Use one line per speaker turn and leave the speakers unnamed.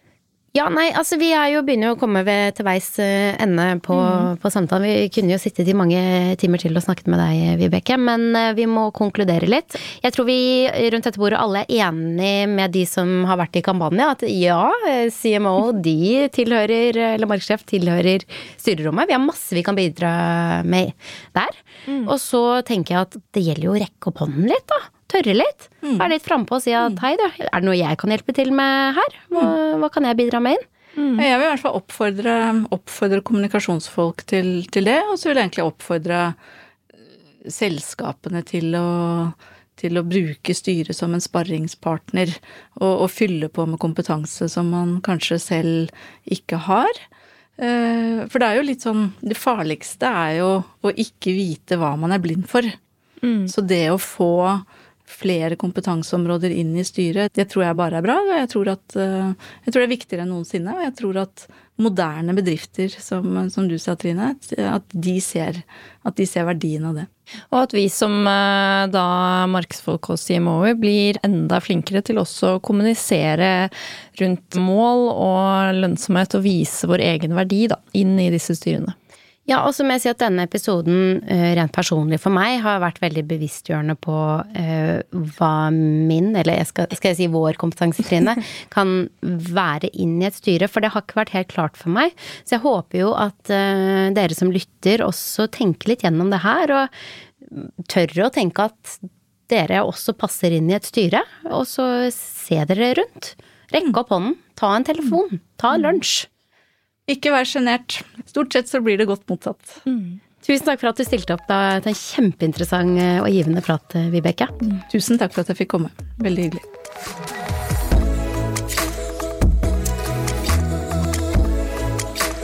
Ja, nei, altså vi er jo begynner å komme ved, til veis eh, ende på, mm. på, samtalen. Vi kunne jo sittet i mange timer til og snakket med deg, Vibeke, men eh, vi må konkludere litt. Jeg tror vi rundt dette bordet alle er enig med de som har vært i kampanje, at ja, CMO de tilhører, eller markedssjef tilhører styrerommet. Vi har masse vi kan bidra med der. Mm. Og så tenker jeg at det gjelder jo å rekke opp hånden litt, da tørre litt. Mm. Være litt frampå og si at mm. hei, du, er det noe jeg kan hjelpe til med her? Hva, mm. hva kan jeg bidra med inn?
Mm. Jeg vil i hvert fall oppfordre, oppfordre kommunikasjonsfolk til, til det, og så vil jeg egentlig oppfordre eh, selskapene til å, til å bruke styret som en sparringspartner, og, og, fylle på med kompetanse som man kanskje selv ikke har. Eh, for det er jo litt sånn Det farligste er jo å ikke vite hva man er blind for. Mm. Så det å få flere kompetanseområder inn i styret, det tror jeg bare er bra. Jeg tror, at, eh, jeg tror det er viktigere enn noensinne. Og jeg tror at moderne bedrifter, som, som du sa Trine, at de, ser, at de ser verdien av det.
Og at vi som eh, da markedsfolk og CMO-er blir enda flinkere til også å kommunisere rundt mål og lønnsomhet og vise vår egen verdi da, inn i disse styrene.
Ja, og så må jeg si at denne episoden, eh, rent personlig for meg, har vært veldig bevisstgjørende på uh, hva min, eller jeg skal, skal, jeg si vår kompetansetrine, kan være inn i et styre. For det har ikke vært helt klart for meg. Så jeg håper jo at uh, dere som lytter også tenker litt gjennom det her, og tør å tenke at dere også passer inn i et styre, og så se dere rundt. Rekke opp hånden, ta en telefon, ta en lunsj.
Ikke vær sjenert. Stort sett så blir det godt motsatt.
Mm. Tusen takk for at du stilte opp. Det er en kjempeinteressant eh, og givende prat, eh, Vibeke.
Mm. Tusen takk for at jeg fikk komme. Veldig hyggelig.